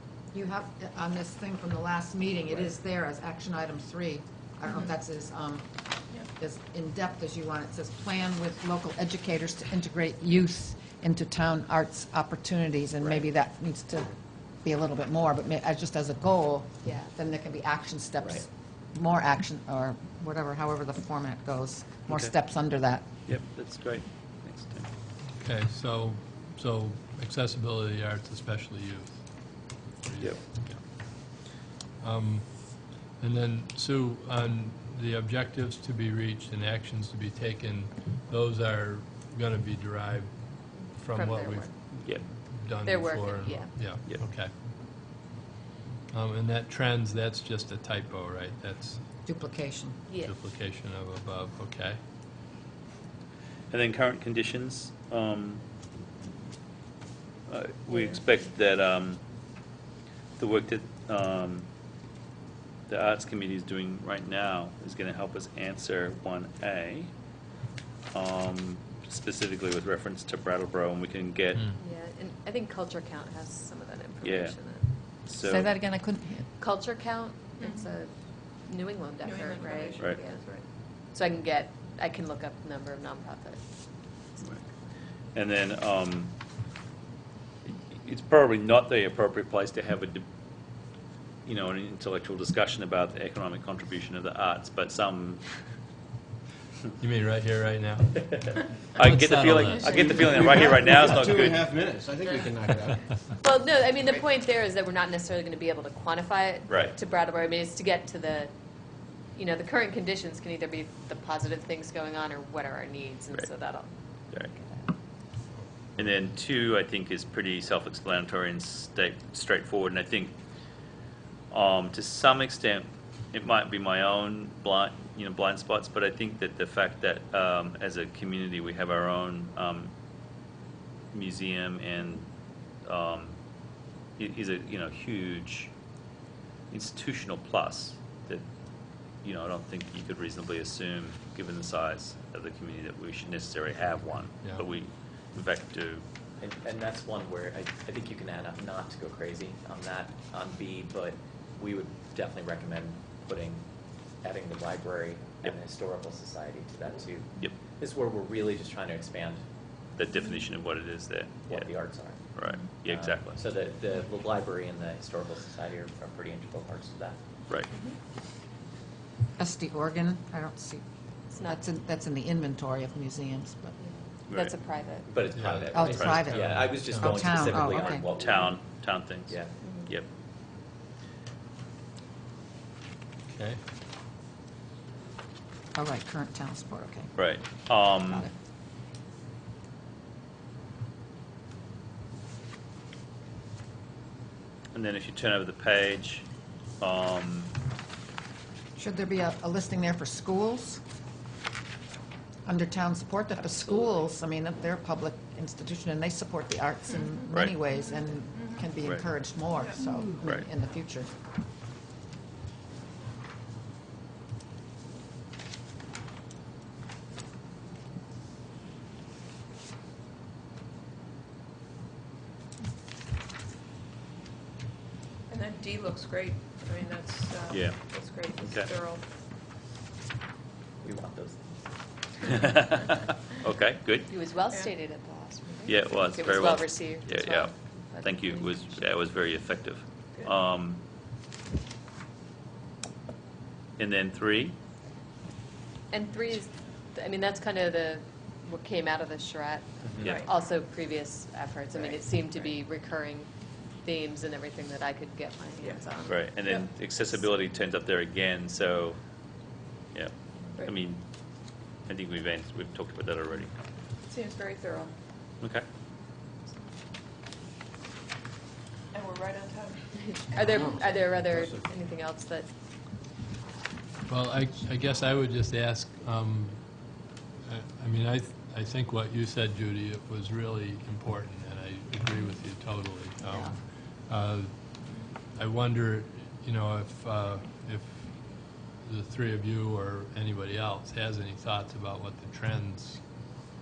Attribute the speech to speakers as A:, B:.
A: You have, on this thing from the last meeting, it is there as action item three. I don't know if that's as, um, as in-depth as you want. It says, "Plan with local educators to integrate youth into town arts opportunities." And maybe that needs to be a little bit more, but ma- as, just as a goal,
B: Yeah.
A: then there can be action steps, more action, or whatever, however the format goes, more
C: Okay.
A: steps under that.
C: Yep, that's great. Thanks, Tim.
D: Okay, so, so accessibility of the arts, especially youth.
C: Yep.
D: Yeah. Um, And then, Sue, on the objectives to be reached and actions to be taken, those are going to be derived from
B: From
D: what
B: their
D: we've
B: work.
C: Yep,
D: done
B: Their work,
D: before.
B: yeah.
C: Yep.
D: Yeah, okay. Um, And that trends, that's just a typo, right? That's
A: Duplication.
B: Yeah,
D: duplication of above, okay.
C: and then current conditions, um, uh, we expect that, um, the work that, um, the Arts Committee is doing right now is gonna help us answer one A, um, specifically with reference to Brattleboro, and we can get,
D: Hmm.
B: yeah, and I think Culture Count has some of that information. in.
C: so.
A: Say that again, I couldn't hear.
B: Culture Count, it's a New England
E: Mm-hmm. New
B: effort,
E: England
B: right?
E: Foundation,
C: Right.
B: Yeah.
E: that's right.
B: So I can get, I can look up the number of nonprofits.
C: And then, um, it's probably not the appropriate place to have a, de- you know, an intellectual discussion about the economic contribution of the arts, but some,
D: You mean right here, right now?
C: I
D: Let's
C: get the
D: settle
C: feeling,
D: this.
C: I get the feeling that right here, right now is not
F: Two and a half
C: good.
F: minutes, I think we can knock it out.
B: Well, no, I mean, the point there is that we're not necessarily going to be able to quantify it.
C: Right.
B: To Brattleboro, I mean, it's to get to the, you know, the current conditions can either be the positive things going on or what are our needs, and
C: Right.
B: so that'll.
C: Right. And then two, I think, is pretty self-explanatory and sta- straightforward, and I think, um, to some extent, it might be my own blind, you know, blind spots, but I think that the fact that, um, as a community, we have our own, um, museum and, um, i- is a, you know, huge institutional plus that, you know, I don't think you could reasonably assume, given the size of the community, that we should necessarily have one.
D: Yeah.
C: But we, in fact, do.
G: And, and that's one where I, I think you can add up not to go crazy on that, on B, but we would definitely recommend putting, adding the library
C: Yep.
G: and the historical society to that too.
C: Yep.
G: This is where we're really just trying to expand
C: the definition of what it is there.
G: what the
C: yeah.
G: arts are.
C: Right, yeah,
G: Um,
C: exactly.
G: So the, the the library and the historical society are are pretty integral parts of that.
C: Right,
A: SD organ, I don't see,
B: It's not-
A: that's in, that's in the inventory of museums, but,
B: That's a
C: Right.
B: private.
G: But it's
D: Yeah.
G: private.
A: Oh, it's
G: right?
A: private.
G: Yeah, I was just
A: Oh,
G: going
A: town. Oh,
G: specifically
A: okay.
G: on what. we-
C: town, town things.
G: Yeah.
C: Mm-hmm. Yep,
D: Okay.
A: all oh, right, current town support, okay.
C: right.
A: Got
C: Um,
A: it.
C: and then if you turn over the page, um,
A: Should there be a, a listing there for schools? Under town support, that the schools, I mean, they're a public institution, and they support the arts in many
C: Mm-hmm. Right.
A: ways, and can be
C: Right.
A: encouraged more, so, I mean,
C: Right.
A: in the future.
E: And that D looks great. I mean, that's, uh,
C: Yeah.
E: that's great. It's
C: Okay.
E: thorough.
G: We want those things.
C: okay, good.
B: It was well
E: Yeah.
B: stated at the last meeting.
C: Yeah, it was,
B: It
C: very
B: was
C: well.
B: well received
C: Yeah,
B: as
C: yeah.
B: well. by the
C: Thank you, it was,
B: community.
C: yeah, it was very effective.
E: Good.
C: Um, and then three,
B: And three is, I mean, that's kind of the, what came out of the charrette.
C: Mm-hmm. Yeah.
E: Right.
B: Also previous efforts. I mean, it
E: Right.
B: seemed to be recurring themes and everything that I could get my
G: Yeah.
B: hands on.
C: right, and then accessibility turns up there again, so, yeah. I
E: Right.
C: mean, I think we've, ans- we've talked about that already.
E: It seems very thorough.
C: Okay.
E: And we're right on time.
B: Are there,
E: Oh.
B: are there other, anything else that,
D: Well, I, I guess I would just ask, um, I, I mean, I, th- I think what you said, Judy, it was really important, and I agree with you totally. Um, uh, I wonder, you know, if, uh, if the three of you or anybody else has any thoughts about what the trends